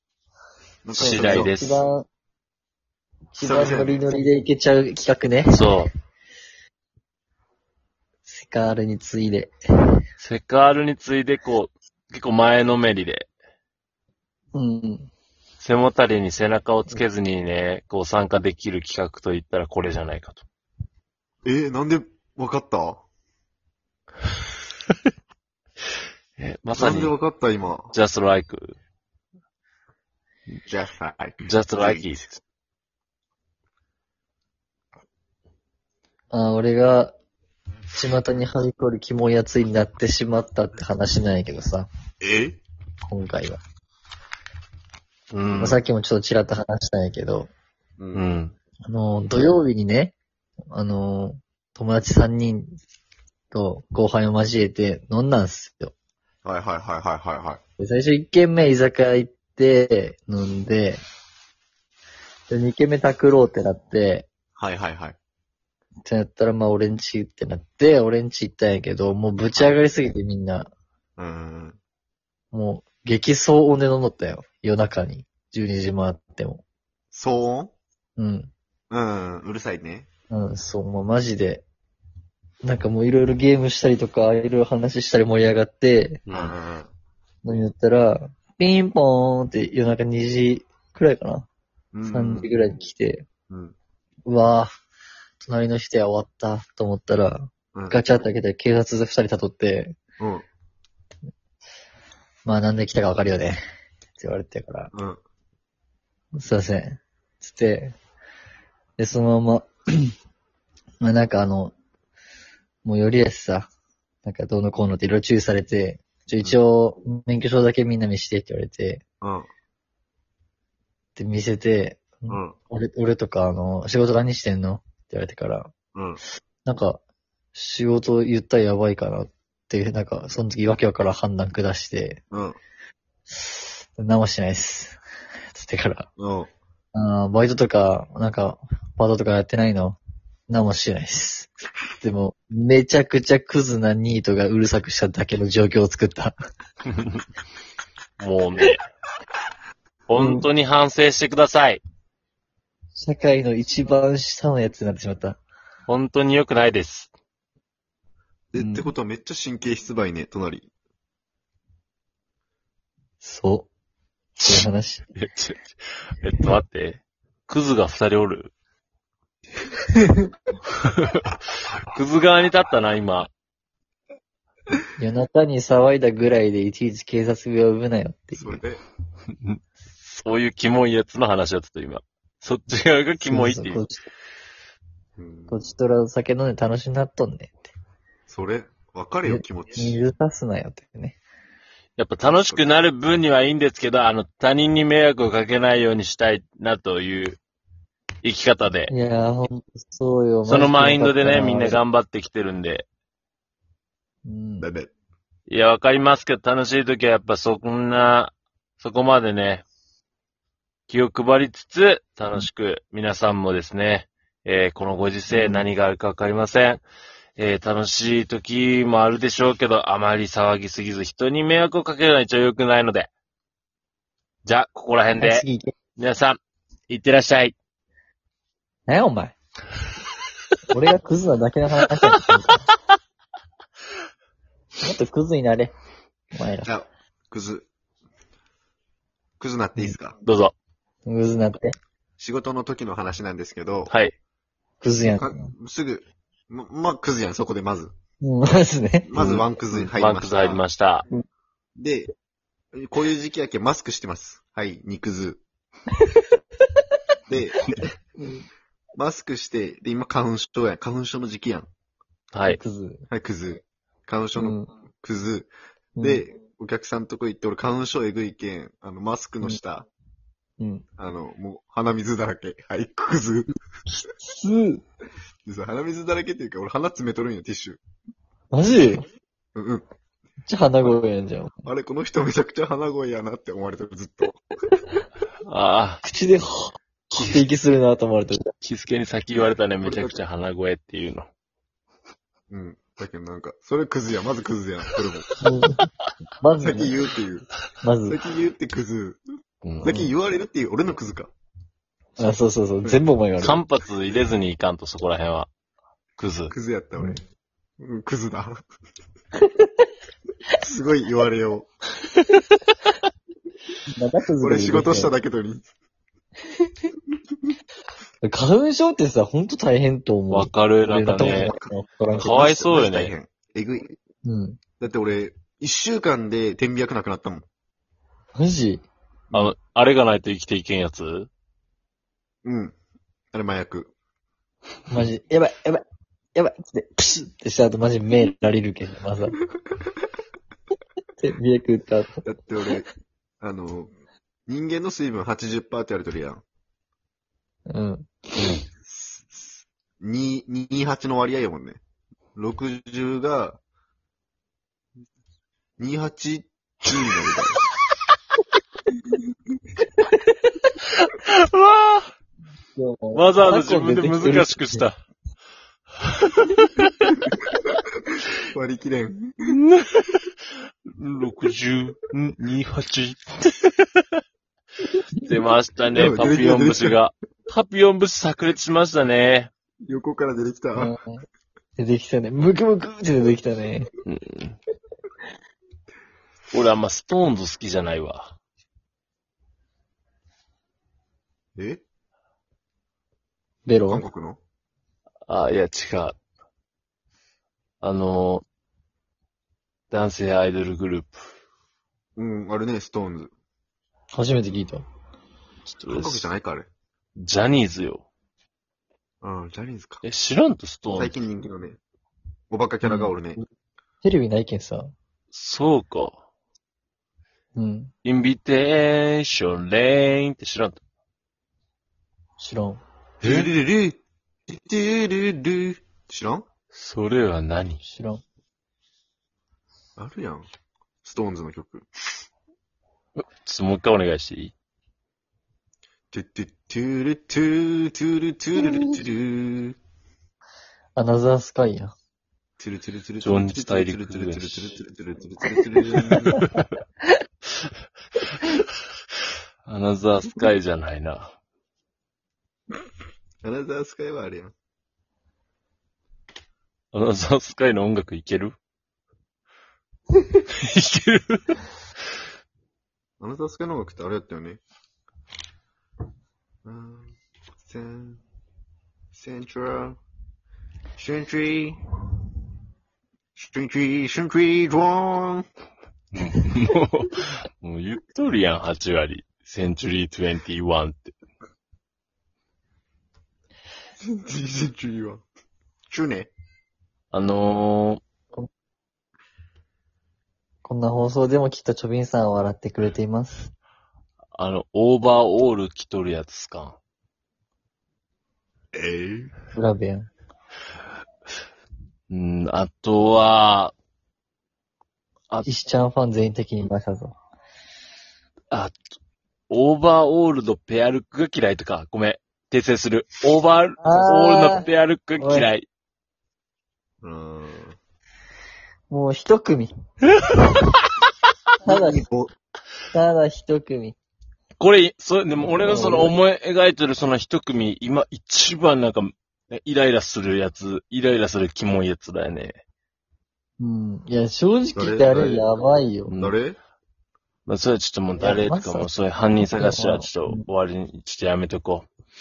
なんか次第です一番、一番ノリノリでいけちゃう企画ね。そう。セカールに次いで。セカールに次いでこう、結構前のめりで、うん。背もたれに背中をつけずにね、こう参加できる企画といったらこれじゃないかと。えー、なんで、わかったえ、まさなにんで、わかった今。 just like, じゃあ、はい。 just like it. あー、俺が、巷にはびこる肝やつになってしまったって話なんやけどさ、え今回は。うんまあ、。さっきもちょっとちらっと話したんやけど、う。うんん。あのー、土曜日にね、あのー、友達3人と後輩を交えて飲んだんすよ。はいはいはいはいはいはい。で最初1軒目居酒屋行って、飲んで、で2軒目拓郎ってなって、はいはいはい。ってなったらまあ俺んちってなって、俺んち行ったんやけど、もうぶち上がりすぎてみんな、うーん。もう激走音で飲んどったよ。夜中に。12時回っても。騒音うん。うん、うるさいね。うん、そう、もうマジで。なんかもういろいろゲームしたりとか、いろいろ話したり盛り上がって、ううんん。飲み寄ったら、ピンポーンって夜中2時くらいかな。うん。 3時くらいに来て、うん。うわぁ、隣の人や終わったと思ったら、うん。ガチャって開けて警察2人たとって、うん。まあなんで来たかわかるよね。って言われてから、うん。すいません。つって、で、そのまま、 まあなんかあの、もうよりやしさ、なんかどうのこうのっていろいろ注意されて、ちょ一応、免許証だけみんな見してって言われて、うん。で、見せて、うん。俺、俺とかあの、仕事何してんのって言われてから、うん。なんか、仕事言ったらやばいかなって、なんか、その時わけわからん判断下して、うん。何もしないっす。 つってから、うん。あーバイトとか、なんか、パートとかやってないの何もしてないです。でも、めちゃくちゃクズなニートがうるさくしただけの状況を作った。 もうね、本当に反省してください。社会の一番下のやつになってしまった。本当に良くないです。え、うんってことはめっちゃ神経質ばいね、隣。そう。そういう話。え、ちょ、えっと、待って。クズが二人お る。クズ側に立ったな、今。夜中に騒いだぐらいでいちいち警察呼ぶなよっていう。それで、そういうキモいやつの話だった、今。そっち側がキモいっていそうう。そううんこっちこっちとら酒飲んで楽しんなっとんねって。それ、わかるよ、気持ち。水さすなよってね。やっぱ楽しくなる分にはいいんですけど、あの、他人に迷惑をかけないようにしたいなという生き方で。いやー、ほんとそうよ。そのマインドでね、マみジんなよかっ頑張ってきてるんで。たうん。だめ。いや、わかりますけど、楽しい時はやっぱそんな、そこまでね、気を配りつつ、楽しく、皆さんもですね、えーこのご時世うん何があるかわかりません。えー楽しい時もあるでしょうけど、あまり騒ぎすぎず、人に迷惑をかけるのは一応良くないので。じゃあ、ここら辺はいで、次行け。皆さん、いってらっしゃい。なやお前。俺がクズなだけの話だよもっとクズになれ。お前らじ。ゃあ、クズ。クズなっていいですか、どうぞ。クズになって。仕事の時の話なんですけど、はい。クズやん。かすぐ、ま、まあ、クズやん、そこでまず。うん、まずね。まずワンクズに入りました。マンクス入りました。で、こういう時期だけマスクしてます。はい、肉図。で、マスクして、で、今花粉症やん。花粉症の時期やん。はい。クズ。はい、クズ。花粉症のん。クズ。うん、で、お客さんとこ行って、俺花粉症えぐいけん、あの、マスクの下、うん。あの、もう鼻水だらけ。はい、クズ。すでさ、鼻水だらけっていうか、俺鼻詰めとるんよ、ティッシュ。マジめっうんうん。ちゃ鼻声やんじゃん。あれ、この人めちゃくちゃ鼻声やなって思われてる、ずっと。ああ、口で、はぁ、って息するなと思われてる。キスケに先言われたね、めちゃくちゃ鼻声っていうの。うん。だけどなんか、それクズやん。まずクズやん。これも。うん まず先ね、言うっていう。まず。先言うってクズ。うんだけ言われるっていう俺のクズか。あ、そうそうそう。全部お前が悪い。間髪入れずにいかんと、そこら辺は。クズ。クズやった俺。うん、クズだ。 すごい言われよまたクう。ズ俺仕事しただだけどに。け。花粉症ってさ、ほんと大変と思う。わかる、なんかね。ねかわいそうよね大変。えぐい。うん。だって俺、一週間で天秤薬なくなったもん。マジあの、あれがないと生きていけんやつうん。あれ麻薬。マジ。やばい、やばい。やばいっつって、プシュってした後、マジ目られるけど、ま だ。で、見えくった後。だって俺、 あの、人間の水分80%って言われてるやん。うん。 2、28の割合やもんね。60が、28って意味になるから。うわぁわざわざ自分で難しくし。た。割り切れん。 60、28。出ましたね、パピヨン節が。パピヨン節炸裂しましたね。横から出てきた。うん出てきたね。ムクムクって出てきたね。俺あんまストーンズ好きじゃないわ。えベ韓ロ国のあ、いや、違う。あの、男性アイドルグループ。うん、あれね、ストーンズ。初めて聞いた。ちょ韓っと国じゃないか、あれ。ジャニーズよ。うん、ジャニーズか。え、知らんとストーン最ズ。近人気のね、おバカキャラがおるね。テレビないけんさ。そうか。うん。インビテーションレインって知らんと。知らん。ルルルルルルルル知らんそれは何知らん。あるやん。ストーンズの曲。ちょっともう一回お願いしていいトゥトゥトゥルトゥトゥルトゥルルトゥルアナザースカイや。トゥルトゥルトゥルジョンジ大陸トゥルトゥルトゥルトゥルトゥルトゥルトゥルトゥルトゥルトゥルトゥルトゥルアナザースカイじゃないな。アナザースカイはあれやん。アナザースカイの音楽いけ るいけるアナザースカイの音楽ってあれやったよね。うん。セン、セントラル、シュントリー、シュントリー、シュントリー、ドー ン。もう、もう言っとるやん、8割。センチュリー21って。シュントリーは。チュネ。あのこんな放送でもきっとチョビンさんは笑ってくれています。ー、あの、オーバーオール着とるやつか。ええ裏部屋。うん、あとは、あ石ちゃんファン全員的にバカぞ。あ、オーバーオールのペアルックが嫌いとか。ごめん。訂正する。オーバーオールのペアルックが嫌い。うん。もう一組。 ただ、ぼただ一組。これ、そでも俺がその思い描いてるその一組、今一番なんか、イライラするやつ、イライラするキモいやつだよね。うん。いや、正直言ってあれやばいよ。誰まあ、それはちょっともう誰とかいやも、まさそういう犯人探しはちょっと終わりに、ちょっとやめとこう。